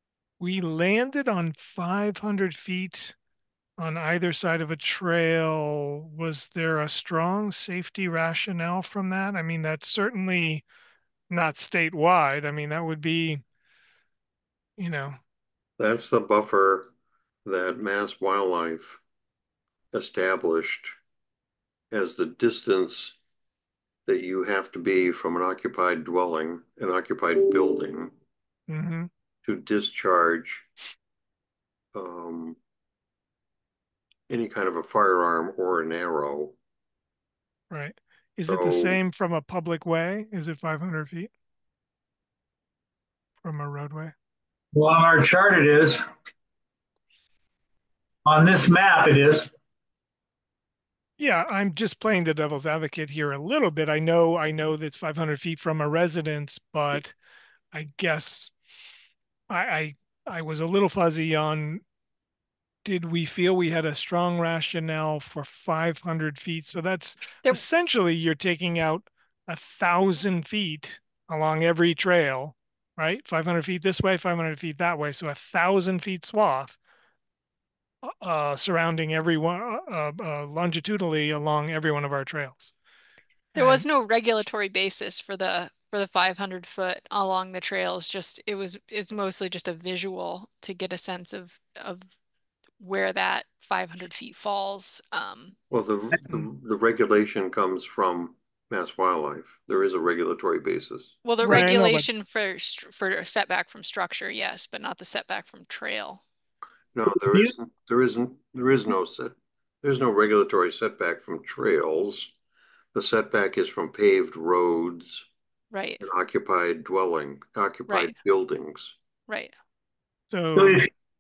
we landed on 500 feet on either side of a trail. Was there a strong safety rationale from that? I mean, that's certainly not statewide. I mean, that would be, you know, That's the buffer that Mass Wildlife established as the distance that you have to be from an occupied dwelling, an occupied building mhm. to discharge um, any kind of a firearm or an arrow. right. Is it the same from a public way? Is it 500 feet from a roadway? Well, on our chart it is. On this map it is. Yeah, I'm just playing the devil's advocate here a little bit. I know, I know that's 500 feet from a residence, but I guess I, I, I was a little fuzzy on, did we feel we had a strong rationale for 500 feet? So that's There- essentially you're taking out a thousand feet along every trail, right? 500 feet this way, 500 feet that way. So a thousand feet swath uh, uh, surrounding every one, uh, uh, longitudinally along every one of our trails. There was no regulatory basis for the for the 500 foot along the trails. Just it was it's mostly just a visual to get a sense of of where that 500 feet falls. Um, Well, the, the, the regulation comes from Mass Wildlife. There is a regulatory basis. well, the Right, I know, but- regulation for for a setback from structure, yes, but not the setback from trail. No, there You- isn't, there isn't, there is no set, there's no regulatory setback from trails. The setback is from paved roads Right, and occupied dwelling, occupied Right. buildings. right. So So, if,